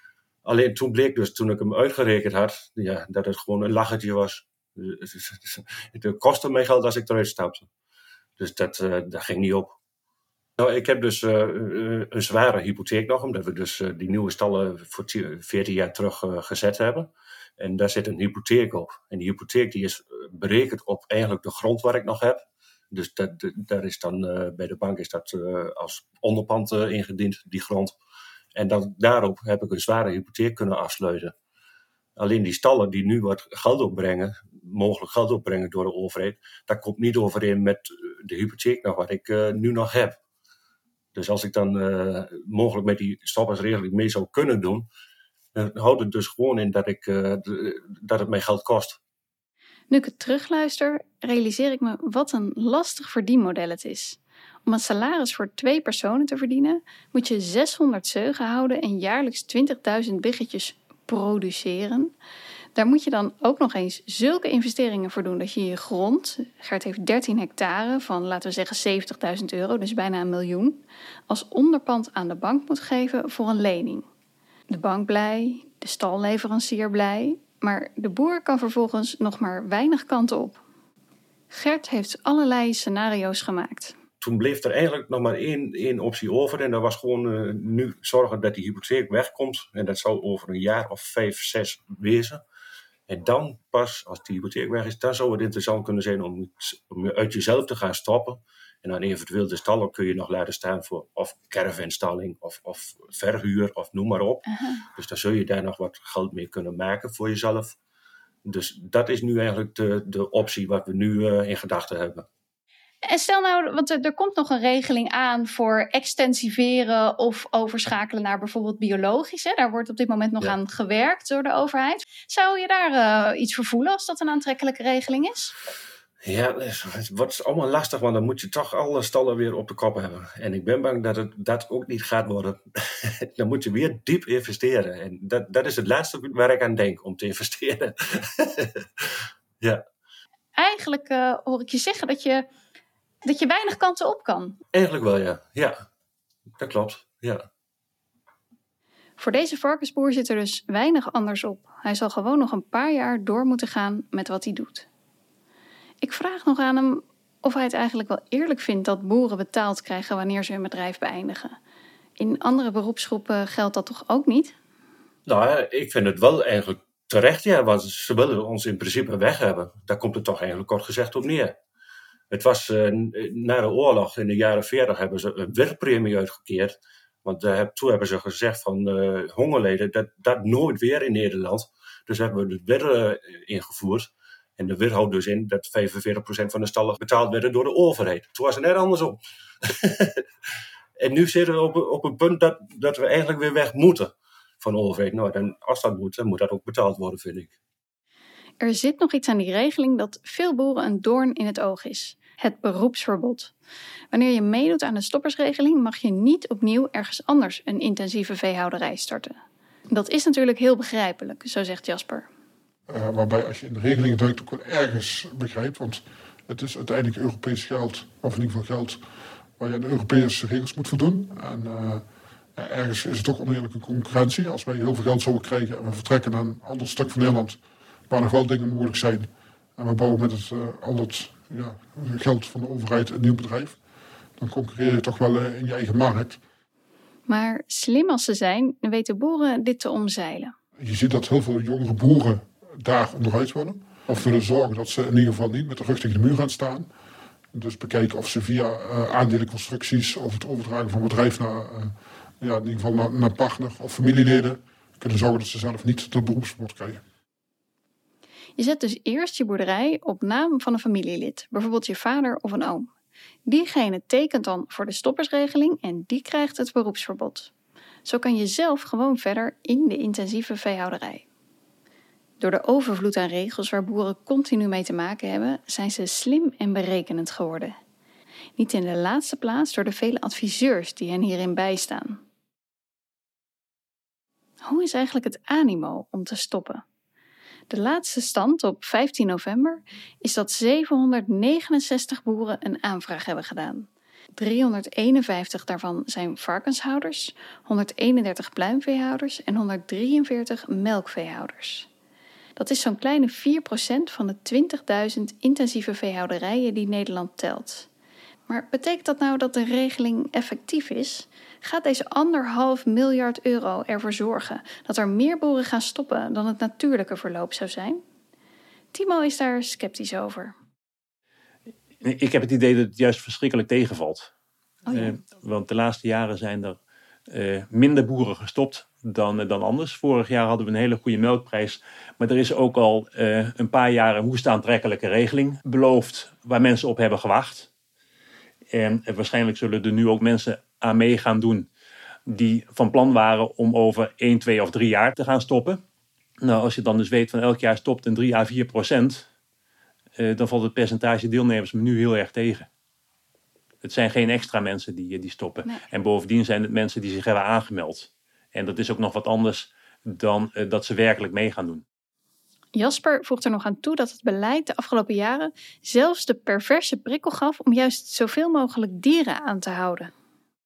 Alleen toen bleek dus, toen ik hem uitgerekend had, ja, dat het gewoon een lachertje was. Het kostte mij geld als ik eruit stapte. Dus dat, eh, dat ging niet op. Nou, ik heb dus eh, eh, een zware hypotheek nog, omdat we dus eh, die nieuwe stallen voor 10 14 jaar terug gezet hebben. En daar zit een hypotheek op. En die hypotheek die is berekend op eigenlijk de grond waar ik nog heb. Dus dat, daar is dan, bij de bank is dat als onderpand ingediend, die grond. En dan, daarop heb ik een zware hypotheek kunnen afsluiten. Alleen die stallen die nu wat geld opbrengen, mogelijk geld opbrengen door de overheid, dat komt niet overeen met de hypotheek nog wat ik nu nog heb. Dus als ik dan eh, mogelijk met die stoppersregeling mee zou kunnen doen, dan houdt het dus gewoon in dat, ik, eh, dat het mij geld kost. Nu ik het terugluister, realiseer ik me wat een lastig verdienmodel het is. Om een salaris voor twee personen te verdienen, moet je 600 zeugen houden en jaarlijks 20.000 biggetjes produceren. Daar moet je dan ook nog eens zulke investeringen voor doen dat je je grond, Gert heeft 13 hectare van laten we zeggen 70.000 euro, dus bijna een miljoen, als onderpand aan de bank moet geven voor een lening. De bank blij, de stalleverancier blij, maar de boer kan vervolgens nog maar weinig kanten op. Gert heeft allerlei scenario's gemaakt. toen bleef er eigenlijk nog maar één, één optie over. En dat was gewoon nu zorgen dat die hypotheek wegkomt. En dat zou over een jaar of vijf, zes wezen. En dan pas, als die hypotheek weg is, dan zou het interessant kunnen zijn om, om uit jezelf te gaan stoppen. En dan eventueel de stallen kun je nog laten staan voor of caravanstalling of, of verhuur of noem maar op. Dus dan zul je daar nog wat geld mee kunnen maken voor jezelf. Dus dat is nu eigenlijk de, de optie wat we nu uh, in gedachten hebben. En stel nou, want er, komt nog een regeling aan voor extensiveren of overschakelen naar bijvoorbeeld biologisch. Hè? Daar wordt op dit moment nog aan gewerkt door de overheid. Zou je daar uh, iets voor voelen als dat een aantrekkelijke regeling is? Ja, het wordt allemaal lastig, want dan moet je toch alle stallen weer op de kop hebben. En ik ben bang dat het dat ook niet gaat worden. dan moet je weer diep investeren. En dat, dat is het laatste waar ik aan denk, om te investeren. ja. Eigenlijk uh, hoor ik je zeggen dat je, dat je weinig kanten op kan. Eigenlijk wel, ja. Ja, dat klopt. Ja. Voor deze varkensboer zit er dus weinig anders op. Hij zal gewoon nog een paar jaar door moeten gaan met wat hij doet. Ik vraag nog aan hem of hij het eigenlijk wel eerlijk vindt dat boeren betaald krijgen wanneer ze hun bedrijf beëindigen. In andere beroepsgroepen geldt dat toch ook niet? Nou, ik vind het wel eigenlijk terecht, ja, want ze willen ons in principe weg hebben. Daar komt het toch eigenlijk kort gezegd op neer. Het was uh, na de oorlog in de jaren 40 hebben ze een werkpremie uitgekeerd. Want uh, toen hebben ze gezegd van hongerleden, dat, dat nooit weer in Nederland. Dus hebben we het weer ingevoerd. En de wet houdt dus in dat 45% van de stallen betaald werden door de overheid. Toen was het net andersom. en nu zitten we op, op een punt dat, dat we eigenlijk weer weg moeten van de overheid. Nou, dan, als dat moet, dan moet dat ook betaald worden, vind ik. Er zit nog iets aan die regeling dat veel boeren een doorn in het oog is. Het beroepsverbod. Wanneer je meedoet aan de stoppersregeling, mag je niet opnieuw ergens anders een intensieve veehouderij starten. Dat is natuurlijk heel begrijpelijk, zo zegt Jasper. Uh, waarbij als je in de regeling duikt ook wel ergens begrijpt. Want het is uiteindelijk Europees geld, of in ieder geval geld waar je aan de Europese regels moet voldoen. En ja, ergens is het ook oneerlijke concurrentie. Als wij heel veel geld zouden krijgen en we vertrekken naar een ander stuk van Nederland waar nog wel dingen mogelijk zijn. En we bouwen met het, uh, ja, geld van de overheid een nieuw bedrijf. Dan concurreer je toch wel in je eigen markt. Maar slim als ze zijn, weten boeren dit te omzeilen. Je ziet dat heel veel jongere boeren daar onderuit wonen. Of willen zorgen dat ze in ieder geval niet met de rug tegen de muur gaan staan. Dus bekijken of ze via uh, aandelenconstructies of het overdragen van bedrijf naar, uh, ja, in ieder geval naar, naar, partner of familieleden kunnen zorgen dat ze zelf niet tot beroepsverbod krijgen. Je zet dus eerst je boerderij op naam van een familielid, bijvoorbeeld je vader of een oom. Diegene tekent dan voor de stoppersregeling en die krijgt het beroepsverbod. Zo kan je zelf gewoon verder in de intensieve veehouderij. Door de overvloed aan regels waar boeren continu mee te maken hebben, zijn ze slim en berekenend geworden. Niet in de laatste plaats door de vele adviseurs die hen hierin bijstaan. Hoe is eigenlijk het animo om te stoppen? De laatste stand op 15 november is dat 769 boeren een aanvraag hebben gedaan. 351 daarvan zijn varkenshouders, 131 pluimveehouders en 143 melkveehouders. Dat is zo'n kleine 4% van de 20.000 intensieve veehouderijen die Nederland telt. Maar betekent dat nou dat de regeling effectief is? Gaat deze anderhalf miljard euro ervoor zorgen dat er meer boeren gaan stoppen dan het natuurlijke verloop zou zijn? Timo is daar sceptisch over. Ik heb het idee dat het juist verschrikkelijk tegenvalt. Oh ja. uh, want de laatste jaren zijn er uh, minder boeren gestopt dan, uh, dan anders. Vorig jaar hadden we een hele goede melkprijs. Maar er is ook al een paar jaar een hoest aantrekkelijke regeling beloofd. Waar mensen op hebben gewacht. En waarschijnlijk zullen er nu ook mensen aan mee gaan doen. Die van plan waren om over 1, 2 of 3 jaar te gaan stoppen. Nou, als je dan dus weet van elk jaar stopt een 3 à 4 procent. dan valt het percentage deelnemers me nu heel erg tegen. Het zijn geen extra mensen die, die stoppen. Nee. En bovendien zijn het mensen die zich hebben aangemeld. En dat is ook nog wat anders dan uh, dat ze werkelijk mee gaan doen. Jasper voegt er nog aan toe dat het beleid de afgelopen jaren zelfs de perverse prikkel gaf om juist zoveel mogelijk dieren aan te houden.